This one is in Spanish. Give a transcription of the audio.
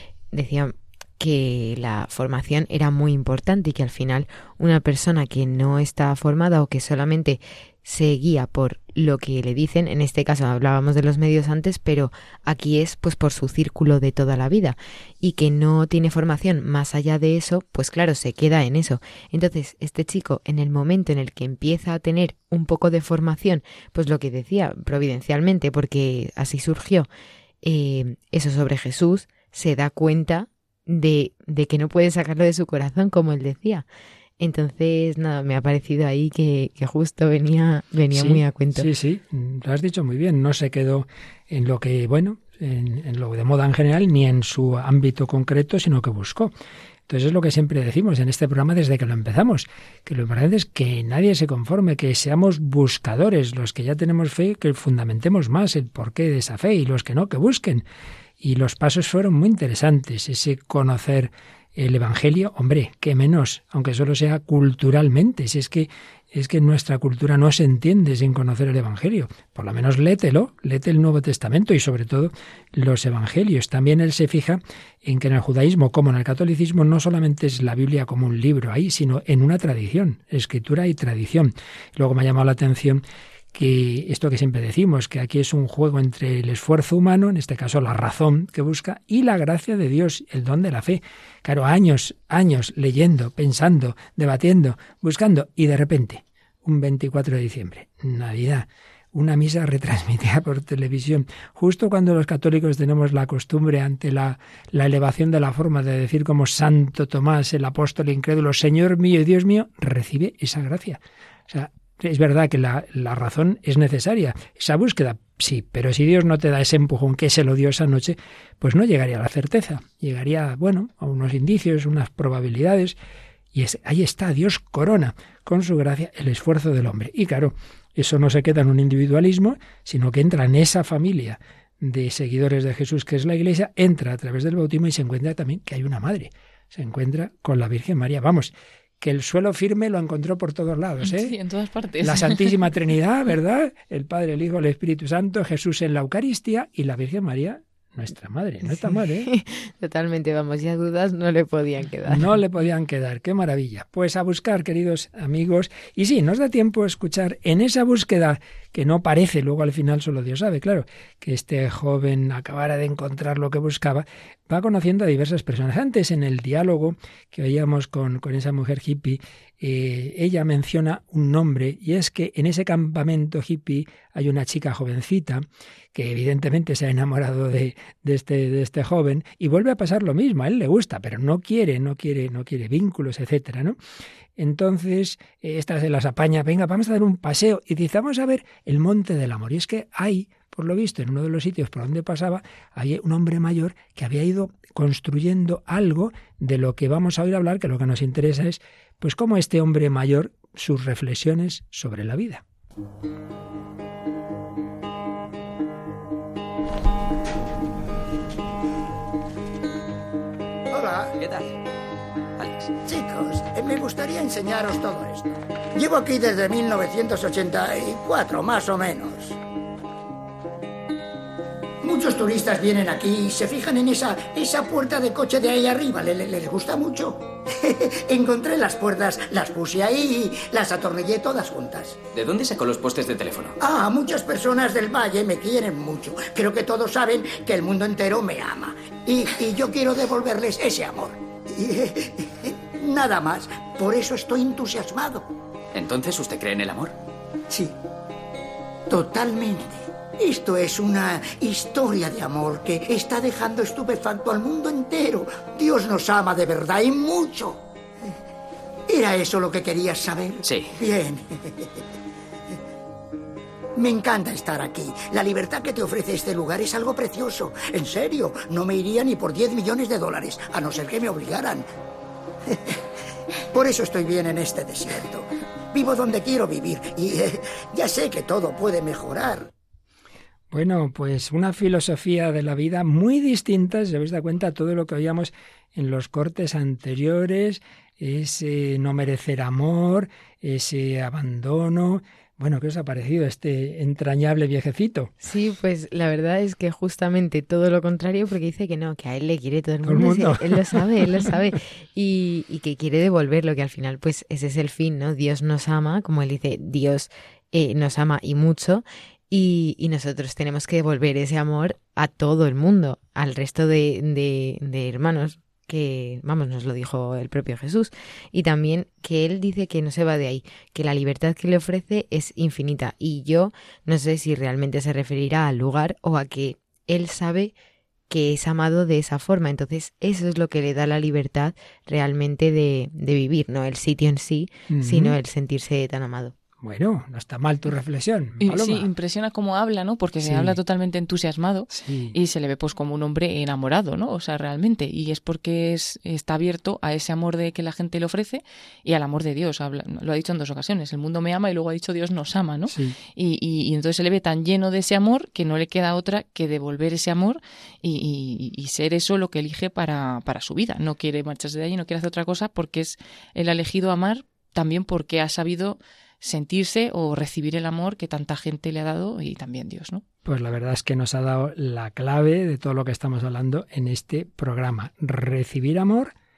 decían que la formación era muy importante y que al final una persona que no está formada o que solamente se guía por lo que le dicen, en este caso hablábamos de los medios antes, pero aquí es pues por su círculo de toda la vida y que no tiene formación más allá de eso, pues claro, se queda en eso. Entonces, este chico en el momento en el que empieza a tener un poco de formación, pues lo que decía providencialmente, porque así surgió eh, eso sobre Jesús, se da cuenta de, de que no puede sacarlo de su corazón, como él decía. Entonces, nada, me ha parecido ahí que, justo venía, venía muy a cuento. Sí, sí, lo has dicho muy bien. No se quedó en lo que, bueno, en, lo de moda en general, ni en su ámbito concreto, sino que buscó. Entonces es lo que siempre decimos en este programa desde que lo empezamos, que lo importante es que nadie se conforme, que seamos buscadores, los que ya tenemos fe, que fundamentemos más el porqué de esa fe y los que no, que busquen. Y los pasos fueron muy interesantes, ese conocer el Evangelio, hombre, qué menos, aunque solo sea culturalmente, si es que es que nuestra cultura no se entiende sin conocer el Evangelio. Por lo menos lételo, léete el Nuevo Testamento y sobre todo los Evangelios. También él se fija en que en el judaísmo como en el catolicismo no solamente es la Biblia como un libro ahí, sino en una tradición, escritura y tradición. Luego me ha llamado la atención que esto que siempre decimos, que aquí es un juego entre el esfuerzo humano, en este caso la razón que busca, y la gracia de Dios, el don de la fe. Claro, años, años leyendo, pensando, debatiendo, buscando, y de repente, un 24 de diciembre, Navidad, una misa retransmitida por televisión, justo cuando los católicos tenemos la costumbre ante la, la elevación de la forma de decir como Santo Tomás, el apóstol incrédulo, Señor mío y Dios mío, recibe esa gracia. O sea, es verdad que la, razón es necesaria, esa búsqueda, sí, pero si Dios no te da ese empujón que se lo dio esa noche, pues no llegaría a la certeza, llegaría, bueno, a unos indicios, unas probabilidades, y ahí está, Dios corona con su gracia el esfuerzo del hombre. Y claro, eso no se queda en un individualismo, sino que entra en esa familia de seguidores de Jesús que es la Iglesia, entra a través del bautismo y se encuentra también que hay una madre. se encuentra con la Virgen María. Vamos, que el suelo firme lo encontró por todos lados, ¿eh? Sí, en todas partes. La Santísima Trinidad, ¿verdad? El Padre, el Hijo, el Espíritu Santo, Jesús en la Eucaristía y la Virgen María nuestra madre. No está mal, ¿eh? Totalmente, vamos, ya dudas no le podían quedar. No le podían quedar, qué maravilla. Pues a buscar, queridos amigos. Y sí, nos da tiempo escuchar en esa búsqueda que no parece, luego al final solo Dios sabe, claro, que este joven acabara de encontrar lo que buscaba, va conociendo a diversas personas. Antes, en el diálogo que oíamos con, con esa mujer hippie, eh, ella menciona un nombre y es que en ese campamento hippie hay una chica jovencita que evidentemente se ha enamorado de, de, este, de este joven y vuelve a pasar lo mismo, a él le gusta, pero no quiere, no quiere, no quiere vínculos, etcétera, ¿no? Entonces, eh, esta se las apaña, venga, vamos a dar un paseo y dice, vamos a ver el monte del amor. Y es que hay, por lo visto, en uno de los sitios por donde pasaba, hay un hombre mayor que había ido construyendo algo de lo que vamos a oír hablar, que lo que nos interesa es pues cómo este hombre mayor, sus reflexiones sobre la vida. Hola. ¿Qué tal? Chicos, eh, me gustaría enseñaros todo esto. Llevo aquí desde 1984, más o menos. Muchos turistas vienen aquí y se fijan en esa, esa puerta de coche de ahí arriba. ¿Le- le- ¿Les gusta mucho? Encontré las puertas, las puse ahí y las atornillé todas juntas. ¿De dónde sacó los postes de teléfono? Ah, muchas personas del valle me quieren mucho. Creo que todos saben que el mundo entero me ama. Y, y yo quiero devolverles ese amor. Nada más. Por eso estoy entusiasmado. Entonces, ¿usted cree en el amor? Sí. Totalmente. Esto es una historia de amor que está dejando estupefacto al mundo entero. Dios nos ama de verdad y mucho. ¿Era eso lo que querías saber? Sí. Bien. Me encanta estar aquí. La libertad que te ofrece este lugar es algo precioso. En serio, no me iría ni por 10 millones de dólares, a no ser que me obligaran. Por eso estoy bien en este desierto. Vivo donde quiero vivir y eh, ya sé que todo puede mejorar. Bueno, pues una filosofía de la vida muy distinta, si habéis dado cuenta, todo lo que oíamos en los cortes anteriores, ese no merecer amor, ese abandono. Bueno, ¿qué os ha parecido este entrañable viejecito? Sí, pues la verdad es que justamente todo lo contrario, porque dice que no, que a él le quiere todo el Todo el mundo. sí, él lo sabe, él lo sabe. Y, y que quiere devolverlo, que al final, pues ese es el fin, ¿no? Dios nos ama, como él dice, Dios eh, nos ama y mucho. Y, y nosotros tenemos que devolver ese amor a todo el mundo, al resto de, de, de hermanos que, vamos, nos lo dijo el propio Jesús. Y también que él dice que no se va de ahí, que la libertad que le ofrece es infinita. Y yo no sé si realmente se referirá al lugar o a que él sabe que es amado de esa forma. Entonces, eso es lo que le da la libertad realmente de, de vivir, no el sitio en sí, sino el sentirse tan amado. Bueno, no está mal tu reflexión. Y sí, impresiona cómo habla, ¿no? Porque Sí. se habla totalmente entusiasmado Sí. y se le ve pues como un hombre enamorado, ¿no? O sea, realmente. Y es porque es, está abierto a ese amor de que la gente le ofrece y al amor de Dios. Habla- lo ha dicho en dos ocasiones. El mundo me ama y luego ha dicho Dios nos ama, ¿no? Sí. Y, y- y entonces se le ve tan lleno de ese amor que no le queda otra que devolver ese amor y, y- y ser eso lo que elige para, para su vida. No quiere marcharse de allí, no quiere hacer otra cosa porque es él ha elegido amar también porque ha sabido sentirse o recibir el amor que tanta gente le ha dado y también Dios, ¿no? Pues la verdad es que nos ha dado la clave de todo lo que estamos hablando en este programa. Recibir amor,